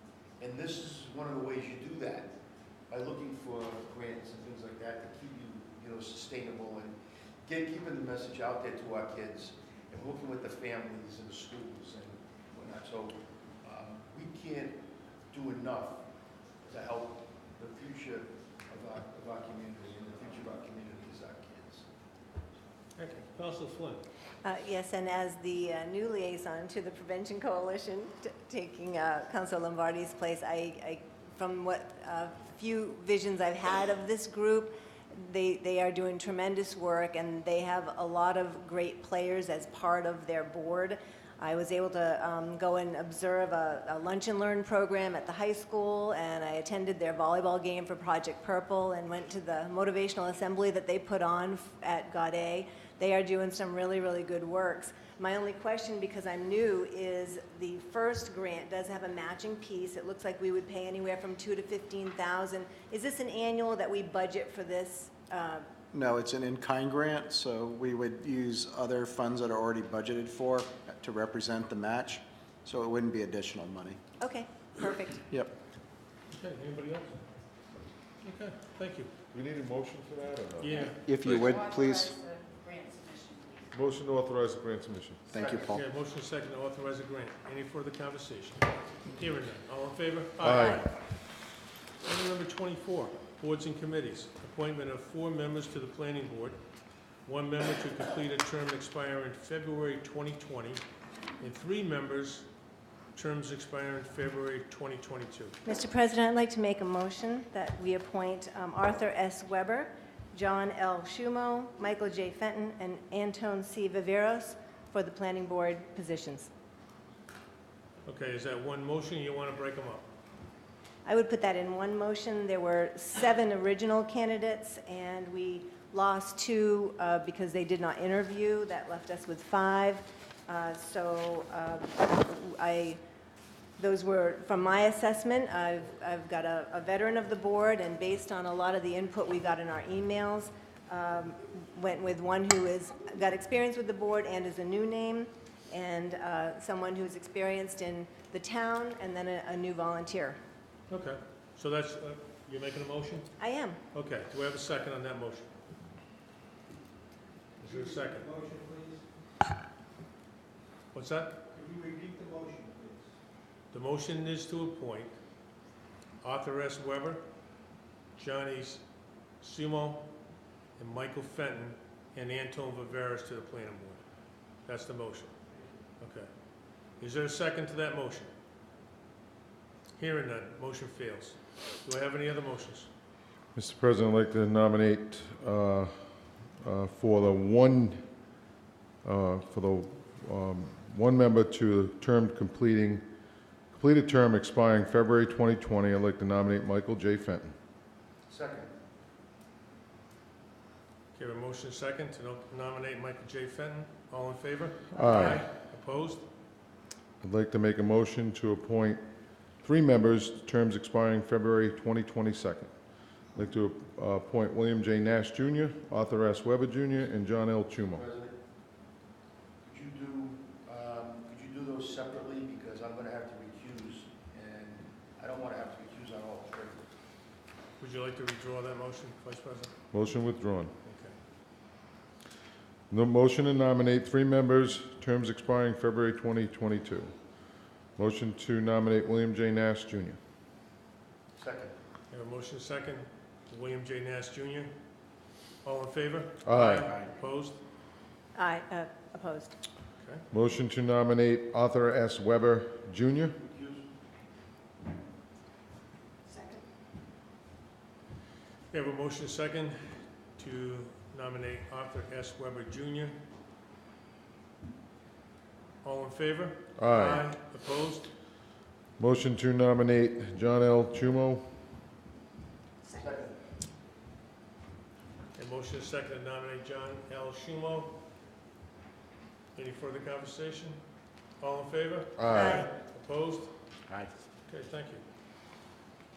And this is one of the ways you do that, by looking for grants and things like that to keep you, you know, sustainable and get, keeping the message out there to our kids and working with the families and the schools and whatnot. So, um, we can't do enough to help the future of our, of our community and the future of our community is our kids. Okay, Council Flynn. Uh, Yes, and as the uh, new liaison to the Prevention Coalition, t- taking uh, Council Lombardi's place, I, I- from what uh, few visions I've had of this group, they, they are doing tremendous work, and they have a lot of great players as part of their board. I was able to um, go and observe a a lunch and learn program at the high school, and I attended their volleyball game for Project Purple, and went to the motivational assembly that they put on f- at Gaudet. They are doing some really, really good works. My only question, because I'm new, is the first grant does have a matching piece. It looks like we would pay anywhere from two to 15,000. Is this an annual that we budget for this? uh, No, it's an in-kind grant, so we would use other funds that are already budgeted for to represent the match, so it wouldn't be additional money. Okay, perfect. Yep. Okay, anybody else? Okay, thank you. We need a motion for that or no? Yeah, If you would, please. Authorize the grant submission, please. Motion to authorize the grant submission. Thank you, Paul. yeah, motion second to authorize a grant. Any further conversation? Hearing none. All in favor? Item number 24, boards and committees. Appointment of four members to the planning board, one member to complete a term expiring February 2020, and three members, terms expiring February 2022. Mr. President, I'd like to make a motion that we appoint um, Arthur S. Weber, John L. Schumo, Michael J. Fenton, and Anton C. Viveros for the planning board positions. Okay, is that one motion, or you want to break them up? I would put that in one motion. There were seven original candidates, and we lost two uh, because they did not interview. That left us with five. Uh, So uh, I, those were, from my assessment, I've, I've got a a veteran of the board, and based on a lot of the input we got in our emails, um, went with one who is, got experience with the board and is a new name, and uh, someone who's experienced in the town, and then a a new volunteer. Okay, so that's, uh, you're making a motion? I am. Okay, do we have a second on that motion? Is there a second? Motion, please. What's that? Could you repeat the motion, please? The motion is to appoint Arthur S. Weber, Johnny Sumo, and Michael Fenton, and Anton Viveras to the planning board. That's the motion. Okay. Is there a second to that motion? Hearing none, motion fails. Do I have any other motions? Mr. President, I'd like to nominate uh, uh, for the one, uh, for the um, one member to the term completing, completed term expiring February 2020. I'd like to nominate Michael J. Fenton. Second, Okay, a motion second to no- nominate Michael J. Fenton. All in favor? Aye. Opposed? I'd like to make a motion to appoint three members, terms expiring February 2022. I'd like to uh, appoint William J. Nash Jr., Arthur S. Weber Jr., and John L. Chumo. President, could you do, um, could you do those separately, because I'm gonna have to recuse, and I don't wanna have to recuse on all three. Would you like to withdraw that motion, Vice President? Motion withdrawn. Okay. No motion to nominate three members, terms expiring February 2022. Motion to nominate William J. Nash Jr. Second, We have a motion second, to William J. Nash Jr. All in favor? Aye. Opposed? I uh, opposed. Okay. Motion to nominate Arthur S. Weber Jr. recuse? Second. We have a motion second to nominate Arthur S. Weber Jr. All in favor? Opposed? Motion to nominate John L. Chumo. Second. A motion second to nominate John L. Schumo. Any further conversation? All in favor? Aye. Opposed? Aye. Okay, thank you.